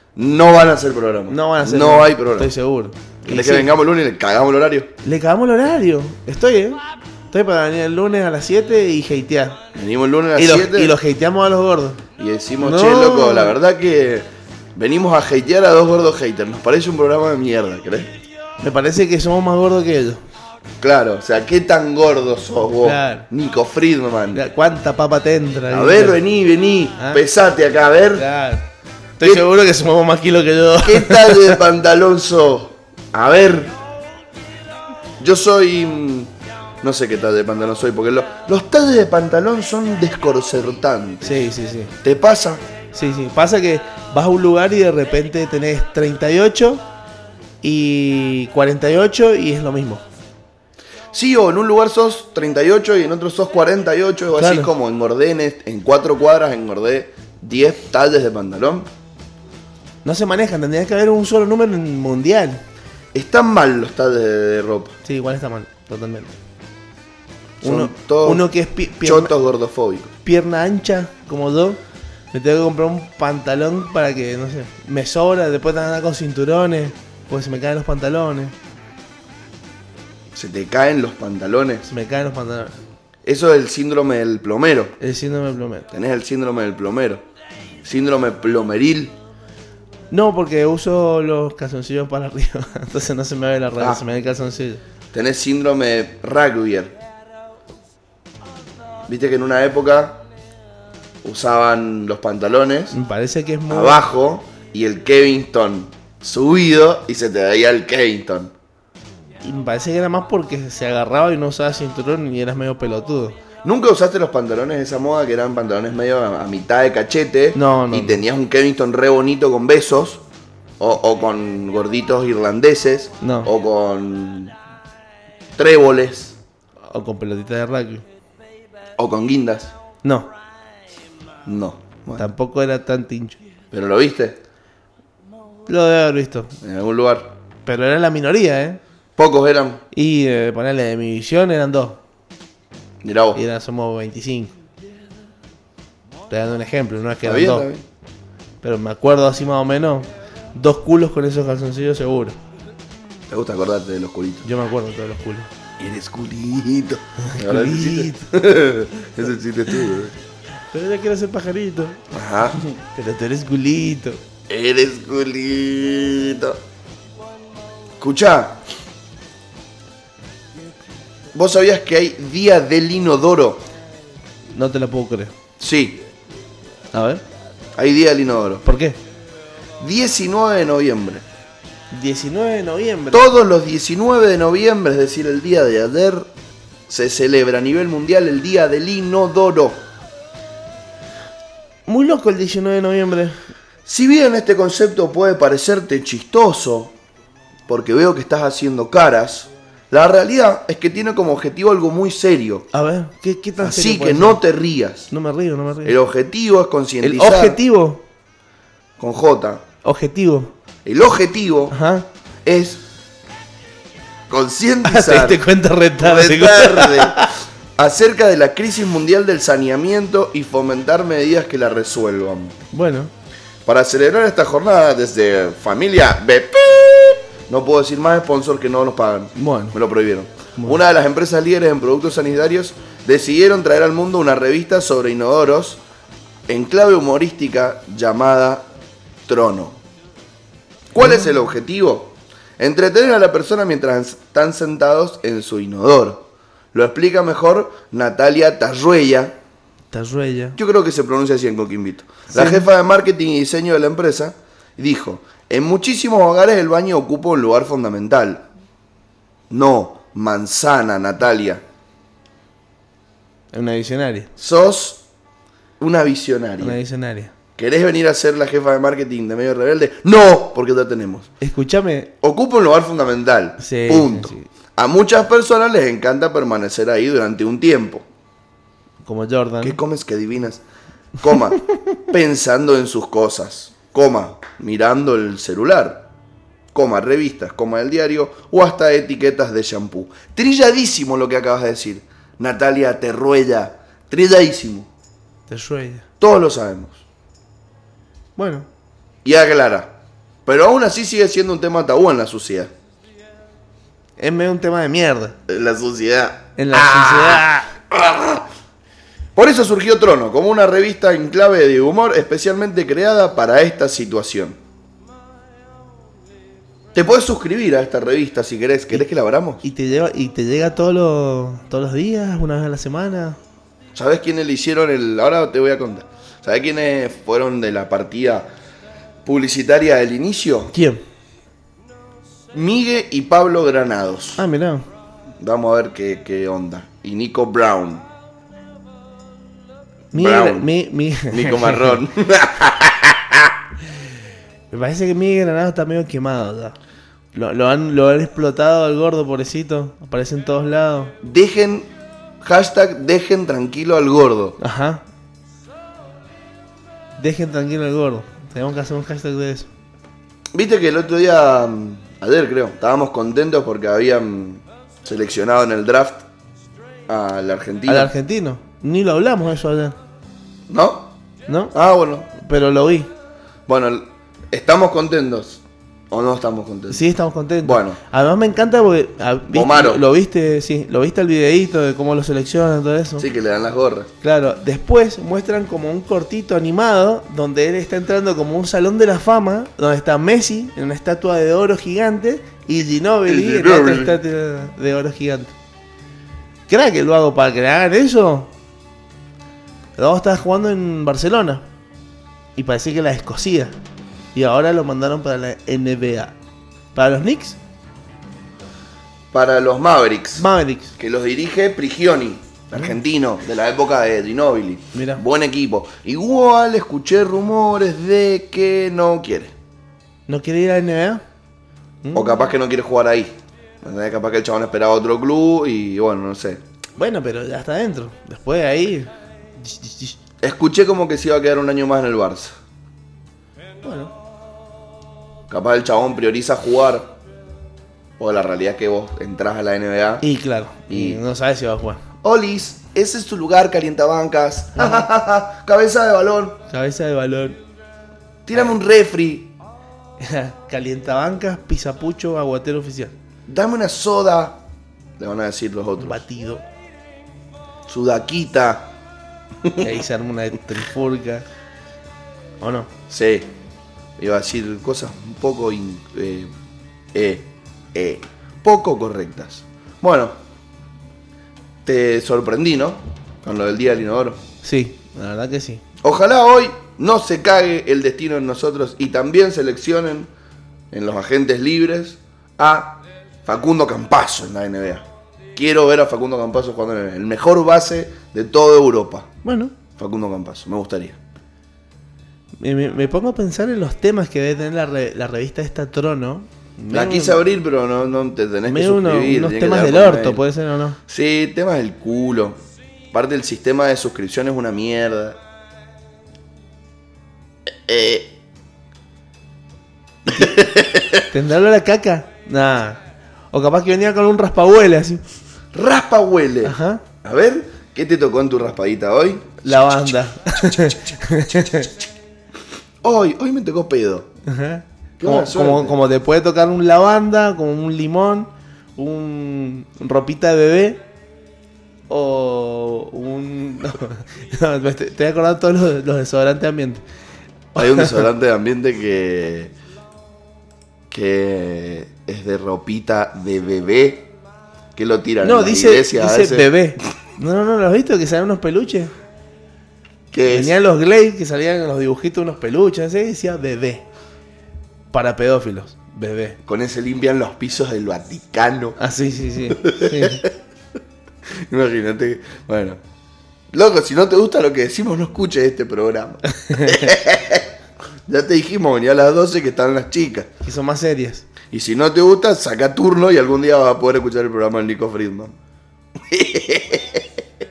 No van a hacer programa. No van a ser. No hay programa. Estoy seguro. Y ¿Querés sí, que vengamos el lunes y le cagamos el horario? le cagamos el horario. Estoy, eh. Estoy para venir el lunes a las 7 y hatear. Venimos el lunes a las Y los, 7 y los hateamos a los gordos. y decimos, No. che, loco, la verdad que venimos a hatear a dos gordos haters. Nos parece un programa de mierda, ¿crees? Me parece que somos más gordos que ellos. Claro, o sea, ¿qué tan gordo sos vos? Claro. Nico Friedman. Mirá, ¿Cuánta papa te entra? A ahí, ver, claro. vení, vení, Ah. pesate acá, a ver. Claro. Estoy ¿Qué- seguro que somos más kilos que yo. ¿Qué tal de pantalón sos? A ver. Yo soy. mm, No sé qué tal de pantalón soy, porque lo- los talles de pantalón son desconcertantes. Sí, sí, sí. ¿Te pasa? Sí, sí. Pasa que vas a un lugar y de repente tenés 38 y 48 y es lo mismo. Sí, o en un lugar sos 38 y en otro sos 48, o así Claro. como engordé en, est- en cuatro cuadras, engordé 10 talles de pantalón. No se manejan, tendría que haber un solo número en el mundial. Están mal los talles de, de ropa. Sí, igual está mal, totalmente. Son Uno, todos uno que es pi- pierna, Chotos gordofóbicos. pierna ancha, como yo, me tengo que comprar un pantalón para que, no sé, me sobra, después tengo que andar con cinturones, porque se me caen los pantalones, Se te caen los pantalones. se me caen los pantalones. Eso es el síndrome del plomero. El síndrome del plomero. Tenés el síndrome del plomero. Síndrome plomeril. No, porque uso los calzoncillos para arriba, entonces no se me ve la red, Ah. se me ve el calzoncillo. Tenés síndrome rugbyer. Viste que en una época usaban los pantalones Me parece que es muy. abajo y el Kevington subido y se te veía el Kevington. y Me parece que era más porque se agarraba y no usaba cinturón y eras medio pelotudo. ¿Nunca usaste los pantalones de esa moda que eran pantalones medio a, a mitad de cachete? No, no, Y no. tenías un Kevington re bonito con besos o, o con gorditos irlandeses No. o con tréboles O con pelotita de rugby. o con guindas. No, No. Bueno, tampoco era tan tincho. pero lo viste Lo debo haber visto. en algún lugar. Pero era la minoría, ¿eh? Pocos eran. Y eh, ponele de mi visión eran dos. Mirá vos. Y ahora somos 25. Estoy dando un ejemplo, no es que Está eran bien, dos. está bien. Pero me acuerdo así más o menos. Dos culos con esos calzoncillos seguro. Te gusta acordarte de los culitos. Yo me acuerdo de todos los culos. Y Eres culito. Ahora es el Culito. chiste. es el chiste tuyo. ¿eh? Pero yo quiero ser pajarito. Ajá. Pero tú eres culito. Eres culito. Escucha. ¿Vos sabías que hay Día del Inodoro? No te la puedo creer. Sí, A ver, hay Día del Inodoro. ¿por qué? 19 de noviembre. 19 de noviembre. Todos los 19 de noviembre, es decir, el día de ayer, se celebra a nivel mundial el Día del Inodoro. Muy loco el 19 de noviembre. Si bien este concepto puede parecerte chistoso, porque veo que estás haciendo caras, la realidad es que tiene como objetivo algo muy serio. A ver, ¿qué, qué tan Así serio puede que no ser? te rías. No me río, no me El río. objetivo es El, concientizar. objetivo. Con J. Objetivo. El objetivo Ajá. es Ah, te concientizar diste cuenta re tarde. de tarde acerca de la crisis mundial del saneamiento y fomentar medidas que la resuelvan. Bueno, Para celebrar esta jornada desde familia BP, no puedo decir más sponsor que no nos pagan. Bueno. Me lo prohibieron. Bueno. Una de las empresas líderes en productos sanitarios decidieron traer al mundo una revista sobre inodoros en clave humorística llamada Trono. ¿Cuál es el objetivo? Entretener a la persona mientras están sentados en su inodoro. Lo explica mejor Natalia Tarruella, Tarruella. yo creo que se pronuncia así en Coquimbito. La Sí. jefa de marketing y diseño de la empresa dijo, en muchísimos hogares el baño ocupa un lugar fundamental. No, manzana, Natalia. Una visionaria. Sos una visionaria. Una visionaria. ¿Querés venir a ser la jefa de marketing de Medio Rebelde? No, porque ya tenemos. Escúchame. Ocupa un lugar fundamental. Sí, punto. sí, sí. A muchas personas les encanta permanecer ahí durante un tiempo. Como Jordan. ¿Qué comes que adivinas? Coma, pensando en sus cosas. Coma, mirando el celular. Coma, revistas, coma el diario o hasta etiquetas de shampoo. Trilladísimo lo que acabas de decir. Natalia Terruella. Trilladísimo. Tarruella. Todos lo sabemos. Bueno. Y aclara. Pero aún así sigue siendo un tema tabú en la sociedad. Es medio un tema de mierda. Ah. En la sociedad. En la sociedad. Por eso surgió Trono, como una revista en clave de humor especialmente creada para esta situación. Te puedes suscribir a esta revista si querés. ¿Querés que la abramos? Y te, lleva, y te llega todos los, todos los días, una vez a la semana. ¿Sabés quiénes le hicieron el.? Ahora te voy a contar. ¿Sabés quiénes fueron de la partida publicitaria del inicio? ¿Quién? Migue y Pablo Granados. Ah, mirá. Vamos a ver qué, qué onda. Y Nico Brown. Mi, Brown. mi, mi- Nico Marrón. Me parece que Miguel Granado está medio quemado ya. Lo, lo han, lo han explotado al gordo, pobrecito. Aparece en todos lados. dejen. Hashtag dejen tranquilo al gordo. Ajá. Dejen tranquilo al gordo. Tenemos que hacer un hashtag de eso. Viste que el otro día, mm, ayer creo, estábamos contentos porque habían seleccionado en el draft al argentino. Al argentino. Ni lo hablamos eso ayer. ¿No? ¿No? Ah, bueno. Pero lo vi. Bueno, l- ¿estamos contentos? ¿O no estamos contentos? Sí, estamos contentos. Bueno. Además me encanta porque... ah, viste- Omaro. Lo viste, sí. Lo viste el videíto de cómo lo seleccionan y todo eso. Sí, que le dan las gorras. Claro, después muestran como un cortito animado donde él está entrando como un salón de la fama, donde está Messi en una estatua de oro gigante y Y Ginobili en otra Ginóbili. estatua de oro gigante. ¿Crees que lo hago para que le hagan eso? Luego estaba jugando en Barcelona y parecía que la escocía. Y ahora lo mandaron para la NBA. ¿Para los Knicks? Para los Mavericks, Mavericks. que los dirige Prigioni, argentino, de la época de Ginobili. Mirá. Buen equipo. Igual escuché rumores de que no quiere. ¿No quiere ir a la NBA? O Mm. capaz que no quiere jugar ahí. ¿Entendés? Capaz que el chabón esperaba otro club y bueno, no sé. Bueno, pero ya está adentro. Después de ahí... Escuché como que se iba a quedar un año más en el Barça. Bueno. Capaz el chabón prioriza jugar. O la realidad es que vos entras a la NBA. Y claro, Y- y no sabes si va a jugar. Olis, ese es tu lugar, calientabancas. Cabeza de balón. Cabeza de balón, Tírame un refri. calientabancas, pisapucho, aguatero oficial. Dame una soda. Le van a decir los otros. batido. Sudaquita. Y ahí se arma una trifulca. ¿O no? Sí. Iba a decir cosas un poco. in- eh, eh, eh, poco correctas. Bueno. Te sorprendí, ¿no? Con lo del día del inodoro. Sí, la verdad que sí. Ojalá hoy no se cague el destino en nosotros y también seleccionen en los agentes libres a Facundo Campazo en la NBA. Quiero ver a Facundo Campazo jugando en la NBA. El mejor base de toda Europa. Bueno, Facundo Campazo, me gustaría. me, me- me pongo a pensar en los temas que debe tener la, re- la revista esta Trono. La Medio- quise abrir, pero no, no te tenés que medio uno- suscribir. unos tenés que temas dar del por orto, pues. mail. puede ser o no. Sí, temas del culo. Aparte, el sistema de suscripción es una mierda. Eh, ¿Tendrá olor a caca? Nah. O capaz que venía con un raspabuela así. raspa huele. Ajá. A ver, ¿qué te tocó en tu raspadita hoy? La banda. Hoy, hoy me tocó pedo. Ajá. Qué Como, buena suerte. como, como te puede tocar un lavanda, como un limón, un ropita de bebé o un... No, me estoy, estoy acordando todos los, los desodorantes de ambiente. Hay un desodorante de ambiente que. que es de ropita de bebé. Que lo tiran en No, las dice, iglesias a dice veces. bebé. No, no, no, ¿lo has visto? Que salían unos peluches. Que es- Venían los Glade que salían en los dibujitos unos peluches, así, y decía bebé. Para pedófilos, bebé. con ese limpian los pisos del Vaticano. Ah, sí, sí, sí. sí. Imagínate. Bueno. Loco, si no te gusta lo que decimos, no escuches este programa. ya te dijimos, venía a las 12 que están las chicas. que son más serias. Y si no te gusta, saca turno y algún día vas a poder escuchar el programa del Nico Friedman.